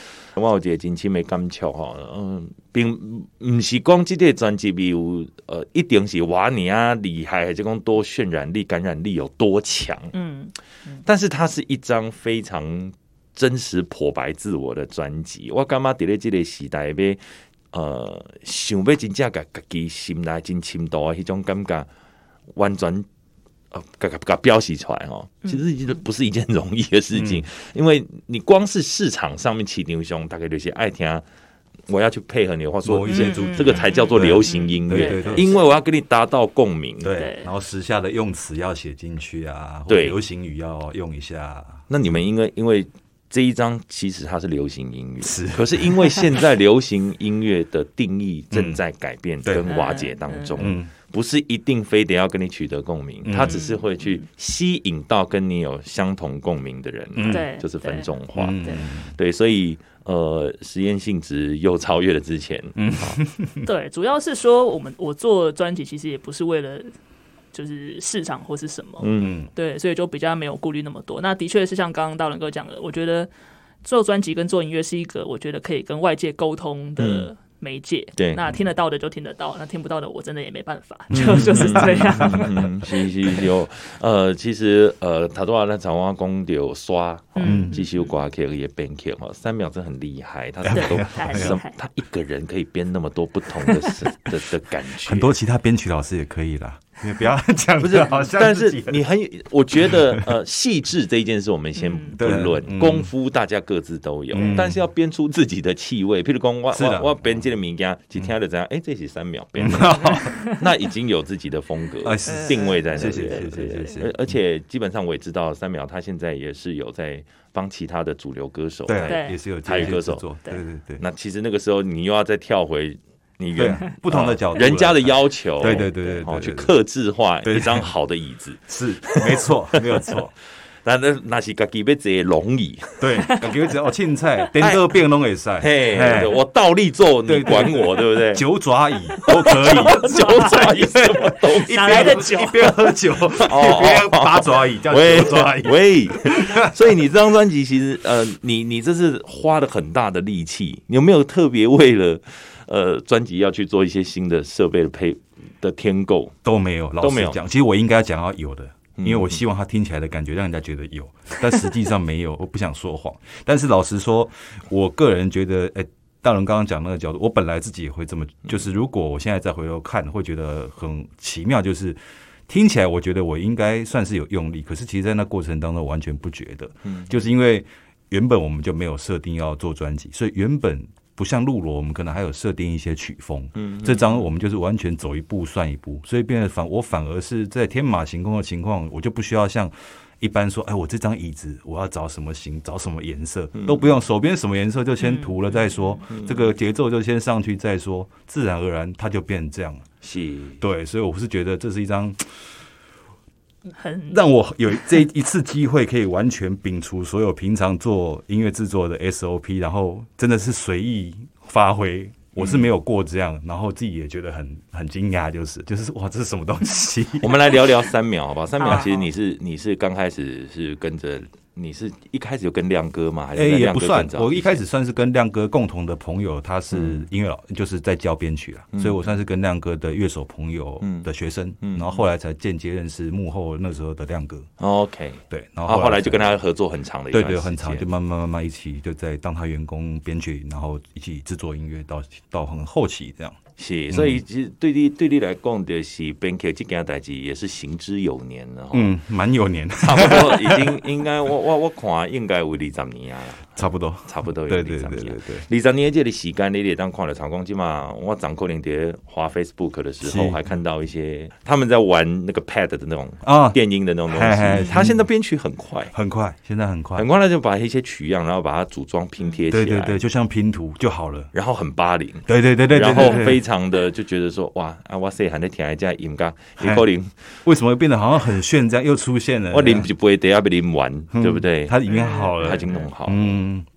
我有一个真深的感触吼，嗯，并毋是讲即个专辑有呃，一定是瓦尼啊厉害，还是讲多渲染力、感染力有多强，嗯，但是它是一张非常真实、剖白自我的专辑。我感觉伫咧即个时代要呃，想要真正甲家己心内真深度的迄种感觉，完全呃，甲甲甲表示出来哦，嗯其实已经不是一件容易的事情，因为你光是市场上面起牛熊，大概有些爱听。我要去配合你的话说，某一些嗯主题这个才叫做流行音对乐对对，对因为我要跟你达到共鸣。对对，然后时下的用词要写进去啊，或对流行语要用一下。那你们因为因为这一张其实它是流行音乐，是，可是因为现在流行音乐的定义正在改变对跟瓦解当中，嗯，不是一定非得要跟你取得共鸣，它只是会去吸引到跟你有相同共鸣的人，嗯对，就是分对众化，对对，所以呃，实验性质又超越了之前，嗯嗯对，主要是说我们我做专辑其实也不是为了就是市场或是什么，嗯对，所以就比较没有顾虑那么多。那的确是像刚刚大伦哥讲的，我觉得做专辑跟做音乐是一个我觉得可以跟外界沟通嗯的媒介。对那听得到的就听得到，那听不到的我真的也没办法，嗯 就就是 这样。嗯，是是是有，呃，其实呃，他多那长话公有刷，嗯，嗯这首歌可以也编 Q 哦，三秒真的很厉害，他什对么都他很厉什么害他一个人可以编那么多不同的 事的的感觉，很多其他编曲老师也可以啦，你不要 讲不是的好，像但自己是很你很，我觉得呃，细致这一件事我们先不对论，嗯功夫大家各自都有，但是要编出自己的气味。譬如讲，我是的我我编这个名家，几天就这样，哎，这是三秒编的，那已经有自己的风格哎是定位在那谢里谢了。谢谢谢谢而而且基本上我也知道，三秒他现在也是有在帮其他的主流歌手。对啊，对也是有台语歌手做，对对对，那其实那个时候你又要再跳回你对原啊不同的角度了，人家的要求，对对对对对哦，去对对克制化对一张好的椅子。是没 错，没有错，那那那是家己要坐龙椅，对，感觉只要青 菜、点豆变拢会晒，嘿，哎我倒立坐，对你对管我，对不 对？九爪椅都可以， 九爪鱼什么东西？哪来的酒一？边喝酒哦一边八爪椅叫喂九爪椅，喂， 所以你这张专辑其实呃，你你这是花了很大的力气，你有没有特别为了呃专辑要去做一些新的设备的配的添购？都没有，老都没实有嗯讲，其实我应该讲要有的。因为我希望他听起来的感觉让人家觉得有，但实际上没有。我不想说谎，但是老实说，我个人觉得，哎、大伦刚刚讲那个角度，我本来自己也会这么，嗯就是如果我现在再回头看，会觉得很奇妙，就是听起来嗯我觉得我应该算是有用力，可是其实在那过程当中我完全不觉得，就是因为原本我们就没有设定要做专辑，所以原本不像陆罗，我们可能还有设定一些曲风。嗯，这张我们就是完全走一步算一步，所以变得反我反而是在天马行空的情况，我就不需要像一般说，哎，我这张椅子我要找什么型，找什么颜色都不用，手边什么颜色就先涂了再说，这个节奏就先上去再说，自然而然它就变成这样了。是对，所以我是觉得这是一张很让我有这一次机会，可以完全摒除所有平常做音乐制作的 SOP，然后真的是随意发挥。我是没有过这样，然后自己也觉得很很惊讶，就是就是哇，这是什么东西？我们来聊聊三秒，好不好？三秒好其实你是你是刚开始是跟着，你是一开始就跟亮哥吗？还是哎、在也亮不哥算更，早我一开始算是跟亮哥共同的朋友，他嗯是音乐老，就是在教编曲啦，所以我算是跟亮哥的乐手朋友的学生，嗯然后后来才间接认识幕后那时候的亮哥， ？OK，对，然然哦后啊后后来才就跟他合作很长的一对段对，时很长，间就慢慢慢慢一起就在当他员工编曲，然后一起制作音乐，到到很后期这样。嗯是，所以其实对你对你来讲，就是编曲这件代志也是行之有年了，吼，嗯，蛮有年， 差不多已经应该我我我看应该有二十年啊，差不多。差不多有对二十对对对年。对，二十年这个时间，你也当看了长光机嘛？我长可能在滑 Facebook 的时候，是还看到一些他们在玩那个 Pad 的那种啊电音的那种东嘿嘿西。他现在编曲很快，很快，现在很快很。快他就把一些曲样，然后把它组装拼贴起对来，对对，就像拼图就好了。然后很八零。对对对对，对然后对对非常的就觉得说哇啊哇塞，还在听一下音乐，你嘿可能为什么变得好像很炫这样？又出现了。我淋一杯，等下被淋完，哦对不对？它已经好了他已。经弄好。嗯，